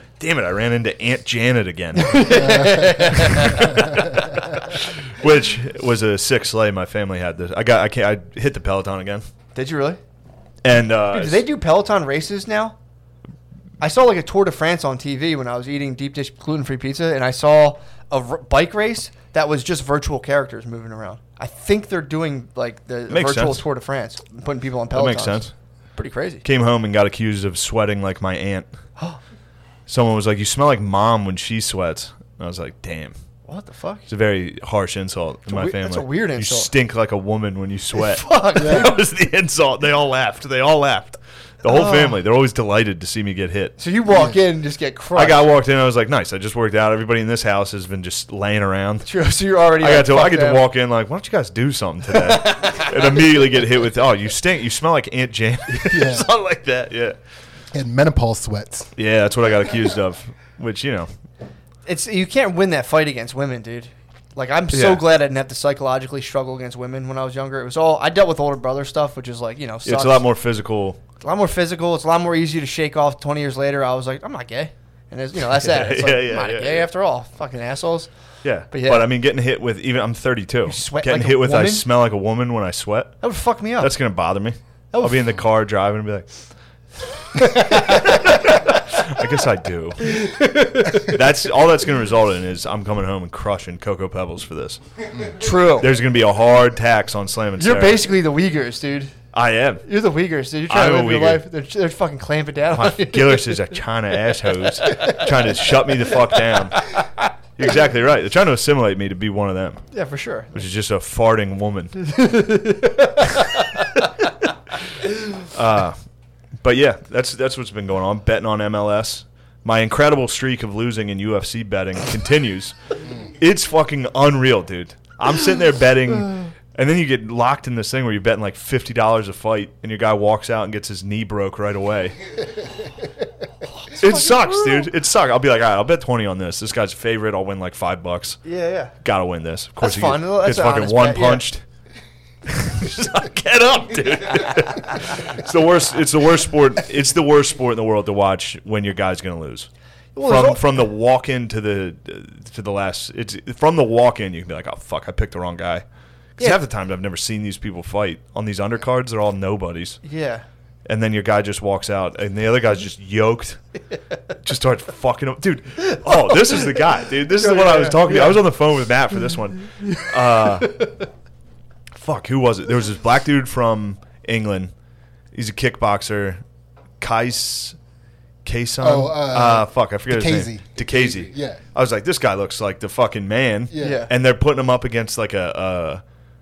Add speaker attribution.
Speaker 1: Damn it, I ran into Aunt Janet again. Which was a sick sleigh my family had this. I got I can't I hit the Peloton again.
Speaker 2: Did you really?
Speaker 1: And uh
Speaker 2: Dude, do they do Peloton races now? I saw like a Tour de France on TV when I was eating deep dish gluten free pizza, and I saw a r- bike race that was just virtual characters moving around. I think they're doing like the
Speaker 1: Makes
Speaker 2: virtual
Speaker 1: sense.
Speaker 2: Tour de France, putting people on Pelotons.
Speaker 1: that makes sense.
Speaker 2: Pretty crazy.
Speaker 1: Came home and got accused of sweating like my aunt. Someone was like, "You smell like mom when she sweats." And I was like, "Damn."
Speaker 2: What the fuck?
Speaker 1: It's a very harsh insult in my
Speaker 2: wei-
Speaker 1: family.
Speaker 2: that's a weird
Speaker 1: You
Speaker 2: insult.
Speaker 1: stink like a woman when you sweat.
Speaker 2: Fuck.
Speaker 1: that was the insult. They all laughed. They all laughed. The
Speaker 2: Oh.
Speaker 1: whole family. They're always delighted to see me get hit.
Speaker 2: So you walk in and just get crushed.
Speaker 1: I got walked in. I was like, nice. I just worked out. Everybody in this house has been just laying around.
Speaker 2: True. So you're already.
Speaker 1: I got to.
Speaker 2: like,
Speaker 1: I
Speaker 2: fuck
Speaker 1: get to
Speaker 2: them.
Speaker 1: walk in like, why don't you guys do something today? and immediately get hit with, oh, you stink. You smell like Aunt Jane.
Speaker 3: Yeah.
Speaker 1: something like that. Yeah.
Speaker 3: And menopause sweats.
Speaker 1: Yeah. That's what I got accused of. Which you know,
Speaker 2: It's you can't win that fight against women, dude. Like I'm so
Speaker 1: Yeah.
Speaker 2: glad I didn't have to psychologically struggle against women when I was younger. It was all I dealt with older brother stuff, which is like you know sucks.
Speaker 1: it's a lot more physical.
Speaker 2: a lot more physical. It's a lot more easy to shake off. Twenty years later, I was like, I'm not gay, and it's, you know that's that. It's
Speaker 1: Yeah,
Speaker 2: like,
Speaker 1: yeah,
Speaker 2: I'm not
Speaker 1: yeah,
Speaker 2: gay
Speaker 1: yeah.
Speaker 2: after all. Fucking assholes.
Speaker 1: Yeah.
Speaker 2: But
Speaker 1: But,
Speaker 2: yeah.
Speaker 1: I mean, getting hit with even I'm 32.
Speaker 2: sweat
Speaker 1: getting
Speaker 2: like a
Speaker 1: hit with I
Speaker 2: woman?
Speaker 1: smell like a woman when I sweat.
Speaker 2: That would fuck me up.
Speaker 1: That's gonna bother me.
Speaker 2: That
Speaker 1: I'll
Speaker 2: would
Speaker 1: be in the car driving and be like, I guess I do. That's all that's gonna result in is I'm coming home and crushing cocoa pebbles for this.
Speaker 2: true.
Speaker 1: There's gonna be a hard tax on slamming.
Speaker 2: You're
Speaker 1: Sarah.
Speaker 2: basically the Uyghurs, dude.
Speaker 1: I am.
Speaker 2: You're the Uyghurs, dude. You're trying
Speaker 1: I'm a
Speaker 2: to live your
Speaker 1: Uyghur.
Speaker 2: life. They're, they're fucking clamping down
Speaker 1: My
Speaker 2: on you.
Speaker 1: Gillis is a China asshole trying to shut me the fuck down. You're exactly right. They're trying to assimilate me to be one of them,
Speaker 2: Yeah, for sure.
Speaker 1: which is just a farting woman. Uh, but yeah, that's that's what's been going on. Betting on MLS. My incredible streak of losing in UFC betting continues. it's fucking unreal, dude. I'm sitting there betting, and then you get locked in this thing where you're betting like fifty dollars a fight, and your guy walks out and gets his knee broke right away. it sucks, dude. It sucks. I'll be like, all right, I'll bet twenty on this. This guy's a favorite. I'll win like five bucks.
Speaker 2: Yeah, yeah.
Speaker 1: Gotta win this. Of course,
Speaker 2: That's
Speaker 1: he
Speaker 2: fun.
Speaker 1: gets,
Speaker 2: That's
Speaker 1: gets
Speaker 2: an
Speaker 1: fucking
Speaker 2: honest
Speaker 1: one
Speaker 2: bet, yeah.
Speaker 1: punched. Just like, Get up, dude. it's the worst. It's the worst sport. It's the worst sport in the world to watch when your guy's gonna lose.
Speaker 2: Well, there's
Speaker 1: from
Speaker 2: al-
Speaker 1: from the walk in to the to the last. It's from the walk in. You can be like, oh fuck, I picked the wrong guy. Because
Speaker 2: Yeah.
Speaker 1: half the times I've never seen these people fight on these undercards. They're all nobodies,
Speaker 2: Yeah.
Speaker 1: and then your guy just walks out, and the other guy's just yoked, just starts fucking up, dude. Oh, this is the guy, dude. This is the one I was talking to. I was on the phone with Matt for this one. Uh, fuck, who was it? There was this black dude from England. He's a kickboxer. Kais Kayson?
Speaker 3: Oh, uh,
Speaker 1: fuck, I forget his name. DeCasey.
Speaker 3: Yeah.
Speaker 1: I was like, this guy looks like the fucking man.
Speaker 3: Yeah.
Speaker 2: Yeah.
Speaker 1: And they're putting him up against like a uh,